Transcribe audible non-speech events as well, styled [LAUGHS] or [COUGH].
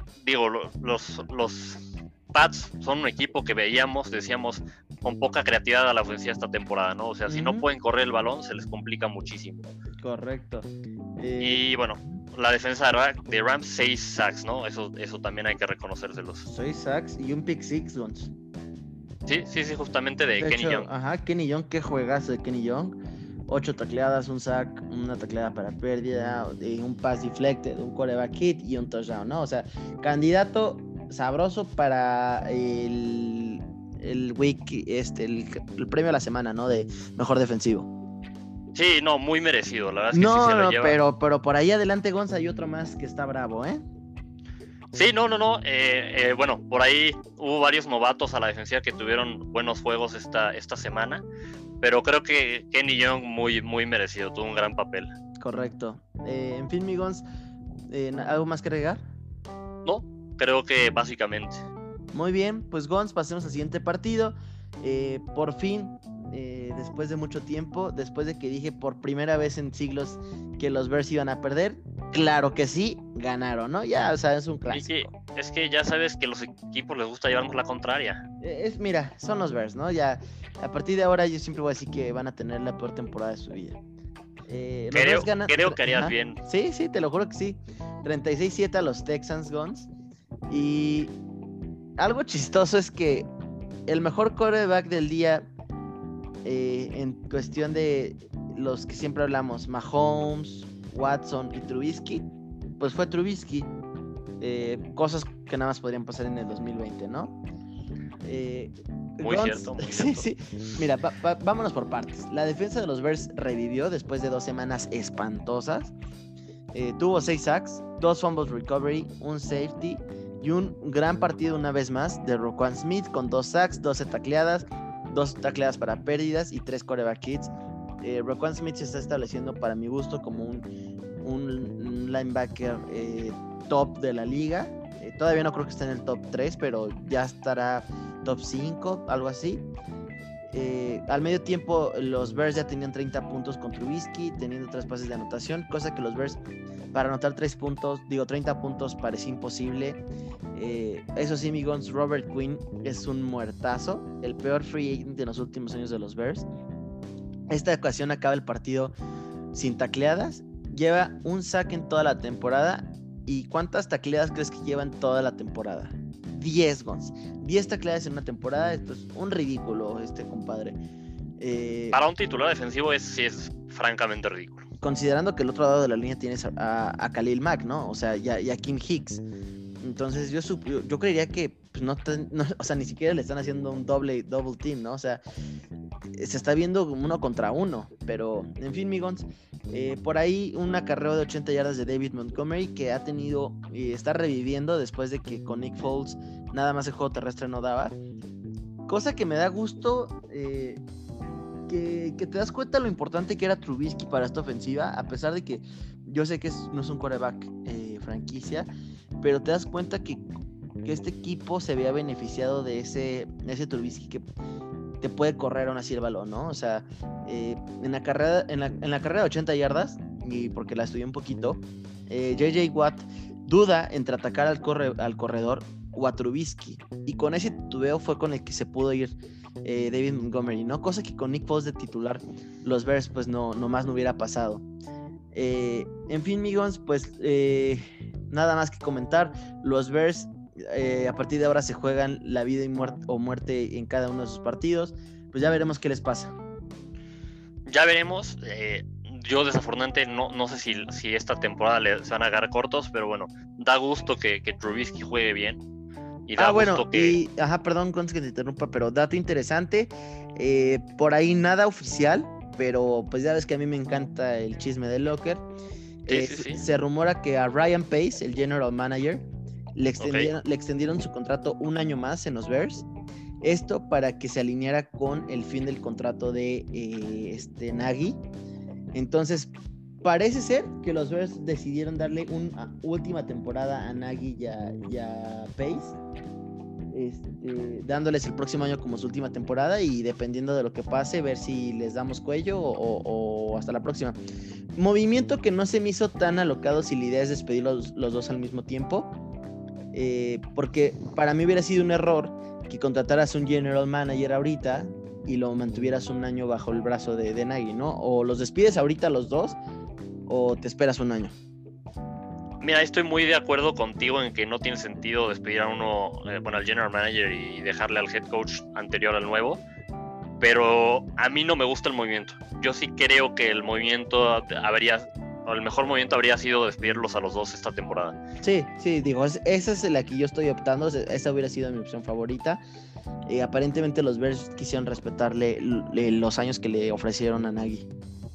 digo, los, los Pats son un equipo que veíamos, decíamos, con poca creatividad a la ofensiva esta temporada, ¿no? O sea, si no pueden correr el balón, se les complica muchísimo. Correcto. Y bueno, la defensa de Rams, 6 sacks, ¿no? Eso, eso también hay que reconocérselos. 6 sacks y un pick six, Guns. Sí, sí, sí, justamente de, Kenny Young. Ajá, Kenny Young, qué juegazo de Kenny Young. Ocho tacleadas, un sack, una tacleada para pérdida, un pass deflected, un coreback hit y un touchdown, ¿no? O sea, candidato sabroso para el, el week, este, el, premio a la semana, ¿no? De mejor defensivo. Sí, no, muy merecido, la verdad. Es que no, sí se no, pero, pero por ahí adelante Gonza hay otro más que está bravo, ¿eh? Sí, no, no, no. Eh, eh, bueno, por ahí hubo varios novatos a la defensiva que tuvieron buenos juegos esta, esta semana, pero creo que Kenny Young muy, muy merecido, tuvo un gran papel. Correcto. Eh, en fin, mi Gons, ¿algo más que agregar? No, creo que básicamente. Muy bien, pues Gons, pasemos al siguiente partido. por fin eh, después de mucho tiempo, después de que dije por primera vez en siglos que los Bears iban a perder, claro que sí, ganaron, ¿no? Ya, o sea, es un clásico. Es que, ya sabes que los equipos les gusta llevarnos la contraria. Eh, es, mira, son los Bears, ¿no? Ya, a partir de ahora yo siempre voy a decir que van a tener la peor temporada de su vida. Eh, creo, creo, que harías bien. Sí, sí, te lo juro que sí. 36-7 a los Texans Guns. Y algo chistoso es que el mejor quarterback del día eh, en cuestión de los que siempre hablamos, Mahomes, Watson y Trubisky, pues fue Trubisky. Eh, cosas que nada más podrían pasar en el 2020, ¿no? Eh, muy, [LAUGHS] cierto, Sí, sí. Mira, vámonos por partes. La defensa de los Bears revivió después de dos semanas espantosas. tuvo seis sacks, dos fumbles recovery, un safety y un gran partido una vez más de Roquan Smith con dos sacks, 12 tacleadas, dos tacleadas para pérdidas y tres coreback hits. Eh, Smith se está estableciendo para mi gusto como un, un linebacker eh, top de la liga. Eh, todavía no creo que esté en el top 3, pero ya estará top 5, algo así. Eh, al medio tiempo, los Bears ya tenían 30 puntos con Trubisky, teniendo tres pases de anotación, cosa que los Bears, para anotar 3 puntos, digo 30 puntos, parece imposible. Eso sí, mi Robert Quinn es un muertazo, el peor free agent de los últimos años de los Bears. Esta ocasión acaba el partido sin tacleadas, lleva un sack en toda la temporada. ¿Y cuántas tacleadas crees que lleva en toda la temporada? 10 Gons. 10 tacleadas en una temporada, esto es un ridículo, este compadre. Eh, Para un titular defensivo es, es francamente ridículo. Considerando que el otro lado de la línea tienes a, a, Khalil Mack, ¿no? O sea, y a, Kim Hicks. Entonces yo, yo, creería que pues, [LAUGHS] no, o sea, ni siquiera le están haciendo un doble, double team, ¿no? O sea, se está viendo uno contra uno. Pero, en fin, Migons, eh, por ahí un acarreo de 80 yardas de David Montgomery que ha tenido y está reviviendo después de que con Nick Foles nada más el juego terrestre no daba. Cosa que me da gusto. Eh, que, te das cuenta lo importante que era Trubisky para esta ofensiva, a pesar de que yo sé que no es un quarterback eh, franquicia, pero te das cuenta que, este equipo se había beneficiado de ese, ese Trubisky que te puede correr aún así el ¿no? O sea, eh, en, la carrera, en, la, carrera de 80 yardas, y porque la estudié un poquito, JJ eh, Watt duda entre atacar al, corre, al corredor o a Trubisky. Y con ese tubeo fue con el que se pudo ir eh, David Montgomery, ¿no? Cosa que con Nick Foles de titular, los Bears, pues no, más no hubiera pasado. En fin, amigos, pues nada más que comentar. Los Bears eh, a partir de ahora se juegan la vida y muerte, o muerte en cada uno de sus partidos. Pues ya veremos qué les pasa. Ya veremos. Eh, yo desafortunadamente no, no sé si, si esta temporada le, se van a agarrar cortos, pero bueno, da gusto que, que Trubisky juegue bien. Y da ah, bueno, y, ajá, perdón, que te interrumpa, pero dato interesante, eh, por ahí nada oficial, pero pues ya ves que a mí me encanta el chisme del Locker. Se rumora que a Ryan Pace, el general manager, le extendieron, su contrato un año más en los Bears. Esto para que se alineara con el fin del contrato de eh, este Nagy. Entonces, parece ser que los Bears decidieron darle una última temporada a Nagy y a, Pace. Este, dándoles el próximo año como su última temporada y dependiendo de lo que pase, ver si les damos cuello o, hasta la próxima. Movimiento que no se me hizo tan alocado si la idea es despedir los, dos al mismo tiempo, eh, porque para mí hubiera sido un error que contrataras un general manager ahorita y lo mantuvieras un año bajo el brazo de, de Nagy, ¿no? O los despides ahorita los dos o te esperas un año. Mira, estoy muy de acuerdo contigo en que no tiene sentido despedir a uno, eh, bueno, al general manager y dejarle al head coach anterior al nuevo. Pero a mí no me gusta el movimiento. Yo sí creo que el movimiento habría, o el mejor movimiento habría sido despedirlos a los dos esta temporada. Sí, sí, digo, esa es la que yo estoy optando. Esa hubiera sido mi opción favorita. y aparentemente los Bears quisieron respetarle los años que le ofrecieron a Nagy